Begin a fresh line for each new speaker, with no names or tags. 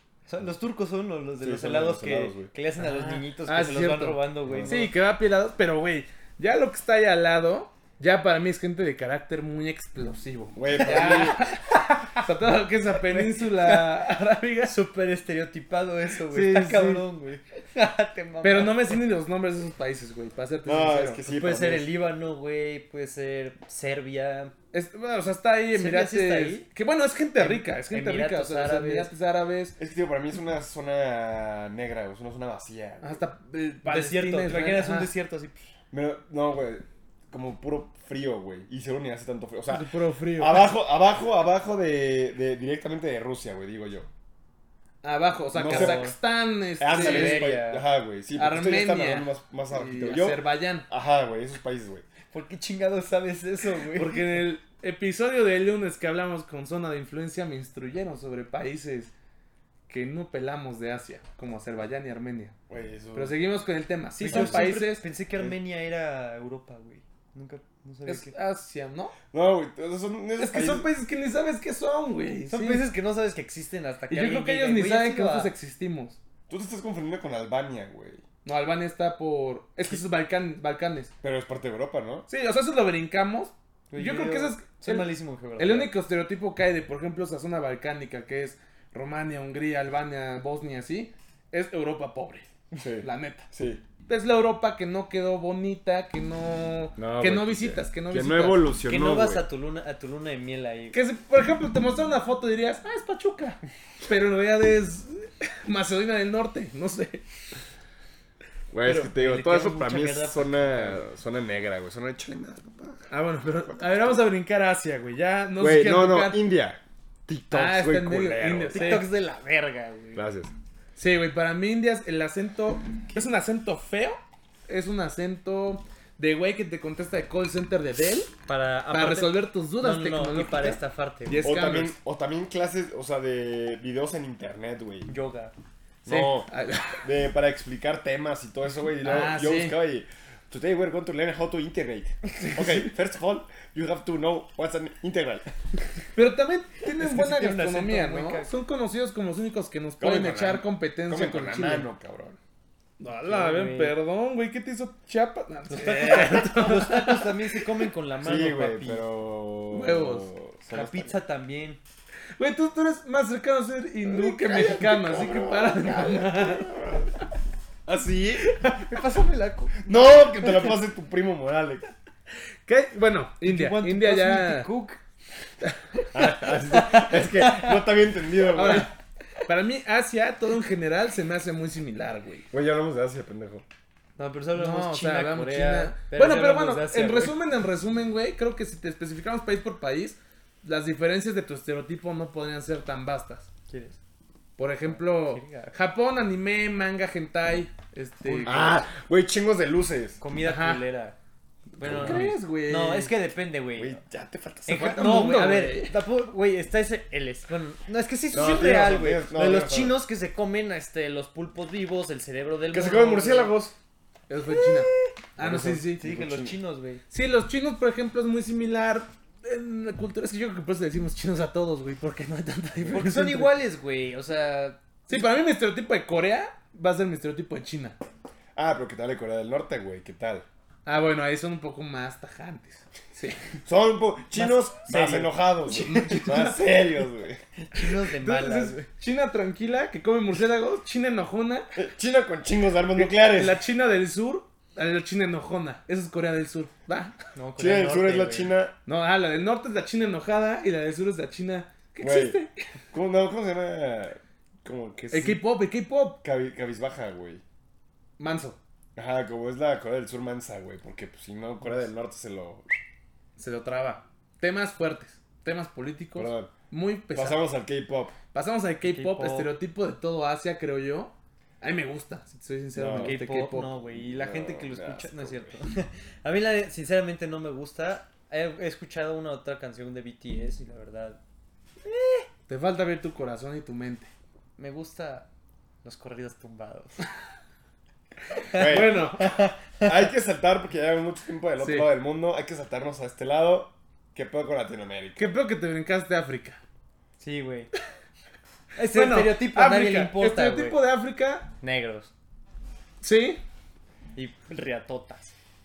Son- los turcos son los, los de
Sí,
los
son
helados
los
que,
helados, güey.
que le hacen a los
Ah,
niñitos que
ah,
se los
cierto.
van robando, güey.
Sí, que va pilados, pero güey, ya lo que está ahí al lado, ya para mí es gente de carácter muy explosivo.
Güey, para mí...
O sea, todo lo que es la península arábiga.
Súper estereotipado eso, güey.
Sí,
Está
sí.
cabrón, güey. Te mamas.
Pero no me sé ni los nombres de esos países, güey, para serte
No,
sincero.
es que sí.
puede
para
ser
mí
el Líbano, güey. Puede ser Serbia.
Es- bueno, o sea, está ahí
¿Serbia
Emirates.
sí está ahí?
Que bueno, es gente
Em-
rica, es gente rica. O
Emiratos
sea, los
Árabes.
Emiratos Árabes.
Es que, tío, para mí es una zona negra, güey. Es una zona vacía. güey.
Hasta eh,
Desierto.
Palestina,
¿Te
Israel,
imaginas un
ajá.
desierto así?
Pero, no, güey. Como puro frío, güey. Y seguro ni hace tanto frío. O sea,
Es puro frío.
abajo, abajo, abajo de, de- directamente de Rusia, güey, digo yo.
Abajo, o sea,
No sé.
Kazajstán, este,
Ándale, esos
Siberia.
países- Ajá, güey. Sí, porque ustedes ya están
Armenia.
hablando más, más abajito.
y
Yo,
Azerbaiyán.
ajá, güey, esos países, güey.
¿Por qué chingados sabes eso, güey?
Porque en el episodio del lunes que hablamos con zona de influencia me instruyeron sobre países que no pelamos de Asia, como Azerbaiyán y Armenia.
Güey, eso.
Pero seguimos con el tema. Sí,
Yo
son
siempre
países.
Pensé que Armenia era Europa, güey. Nunca, no sabía
Es
que...
Asia, ¿no?
No, güey, esos son, esos
Es que son países que ni sabes qué son, güey.
Son
Sí.
países que no sabes que existen hasta que
Y yo creo
alguien
que
diga,
ellos ni
güey,
saben
has
que
ido a-
nosotros existimos.
Tú te estás confundiendo con Albania, güey.
No, Albania está por. Es que eso es Balcán- Balcanes.
Pero es parte de Europa, ¿no?
Sí, o sea, eso lo brincamos.
Güey,
yo, creo que eso es.
Soy
el-
malísimo en geografía.
El único estereotipo que hay de, por ejemplo, esa zona balcánica que es Rumania, Hungría, Albania, Bosnia, así, es Europa pobre,
Sí.
la neta.
Sí.
Es la Europa que no quedó bonita, que no,
No,
que
güey,
no
que-
visitas, que no
que
visitas.
no evolucionó,
Que no vas
güey.
a tu, luna, a tu luna de miel ahí.
Que si, por ejemplo, te mostrara una foto y dirías, ah, es Pachuca. Pero en realidad es Macedonia del Norte, no sé.
Güey, es
Pero
que te digo,
le
todo
queda
eso para
mucha
mí es
mierda.
zona, zona negra, güey. Zona china, papá.
Ah, bueno, pero a ver, vamos a brincar a Asia, güey. Ya no sé
Güey,
qué
no, no, India. TikToks,
Ah, está
güey,
en medio,
culeros.
India, sí.
TikToks de la verga, güey.
Gracias.
Sí, güey, para mí India es el acento. Es un acento feo. Es un acento de güey que te contesta de call center de Dell.
Para,
para
aparte-
resolver tus
No,
dudas
no, no, y
tecnológicas.
para estafarte,
Y
güey.
es
O
cambio.
también, o también clases, o sea, de videos en internet, güey.
Yoga.
Sí.
No,
Ah,
de, para explicar temas y todo eso, güey. Y luego
Ah,
yo
sí.
buscaba y... Today we're going to learn how to integrate. Okay, first of all, you have to know what's an integral.
Pero también tienen
Es que
buena
sí tiene un
gastronomía,
acento muy
¿no?
caca.
Son conocidos como los únicos que nos
Comen
pueden
con
echar
la-
competencia
Come
con,
con la
Chile.
mano, cabrón.
Ala, a
Sí,
ver,
güey.
perdón, güey, ¿qué te hizo Chiapas? No,
Los tacos, los tacos también se comen con la mano,
Sí, güey,
papi.
pero...
Huevos.
Son
La
los
pizza también.
Güey, tú, tú eres más cercano a ser hindú que mexicano, así que para de mamar.
¿Así?
Pásame la coca.
¿Ah, No, que te la pase tu primo Morales.
¿Qué? Bueno, India. India ya.
Cook.
Es que no te había entendido, güey.
Ahora, para mí, Asia, todo en general, se me hace muy similar, güey.
Güey, ya hablamos de Asia, pendejo.
No, pero solo hablamos
No, o sea,
China,
hablamos
Corea.
China.
sí
Bueno, pero
hablamos
bueno,
de Asia,
en
güey.
resumen, en resumen, güey, creo que si te especificamos país por país, las diferencias de tu estereotipo no podrían ser tan vastas.
¿Quieres?
Por ejemplo,
Ah, Chinga.
Japón, anime, manga, hentai, este...
Ah, güey, chingos de luces.
Comida
Ajá.
culera. Bueno,
¿Cómo crees, güey?
No, es que depende, güey.
Güey, ya te falta
En
falta
Ja- No, güey,
mundo,
a
güey.
ver, tampoco, güey, está ese, el, es- bueno, no, es que sí, eso
No,
sí es
tienes
real,
razón,
güey,
tienes- no,
de los
tienes razón.
chinos que se comen, este, los pulpos vivos, el cerebro del
Que se
mono,
comen
güey.
murciélagos.
Eso fue China. Ah, no, sí, sí.
Sí, que los chinos, güey.
Sí, los chinos, por ejemplo, es muy similar en la cultura. Es que yo creo que por eso le decimos chinos a todos, güey, porque no hay tanta diferencia.
Porque son
entre-
iguales, güey, o sea,
Sí, para mí mi estereotipo de Corea va a ser mi estereotipo de China.
Ah, pero ¿qué tal de Corea del Norte, güey? ¿Qué tal?
Ah, bueno, ahí son un poco más tajantes. Sí.
Son un po- chinos más,
serios.
enojados, güey. más serios, güey.
Chinos de malas,
Entonces,
güey.
China tranquila, que come murciélagos, China enojona,
China con chingos de armas nucleares.
la China del Sur, a la China enojona. Esa es Corea del Sur, va.
No, Corea
China del Sur
Norte,
es la
güey.
China.
No, ah, la del norte es la China enojada y la del sur es la China. ¿Qué
Güey.
existe?
¿Cómo, no, ¿Cómo se llama? Como que es.
El K-pop, el K-pop.
cabi- cabizbaja, güey.
Manso.
Ajá, como es la Corea del Sur mansa, güey. Porque pues, si no, Corea del Norte se lo.
Se lo traba. Temas fuertes, temas políticos.
Perdón.
Muy pesados. Pasamos,
Pasamos al
al
K-pop.
K-pop,
K-pop.
estereotipo de todo Asia, creo yo. A mí me gusta, si te soy sincero.
No,
me gusta el
K-pop,
K-pop.
no, güey. Y la
No,
gente que lo
qué
escucha, no es
asco,
cierto. A mí, la, sinceramente, no me gusta. He, he escuchado una otra canción de BTS y la verdad,
Te falta ver tu corazón y tu mente.
me gusta los corridos tumbados.
Güey,
Bueno,
hay que saltar porque ya llevamos mucho tiempo del otro
Sí.
lado del mundo. Hay que saltarnos a este lado. ¿Qué pedo con Latinoamérica?
qué peor que te brincaste a África.
Sí, güey. Ese
Bueno,
estereotipo a nadie le
África,
importa, güey.
Estereotipo de África,
Negros
sí,
y riatotas.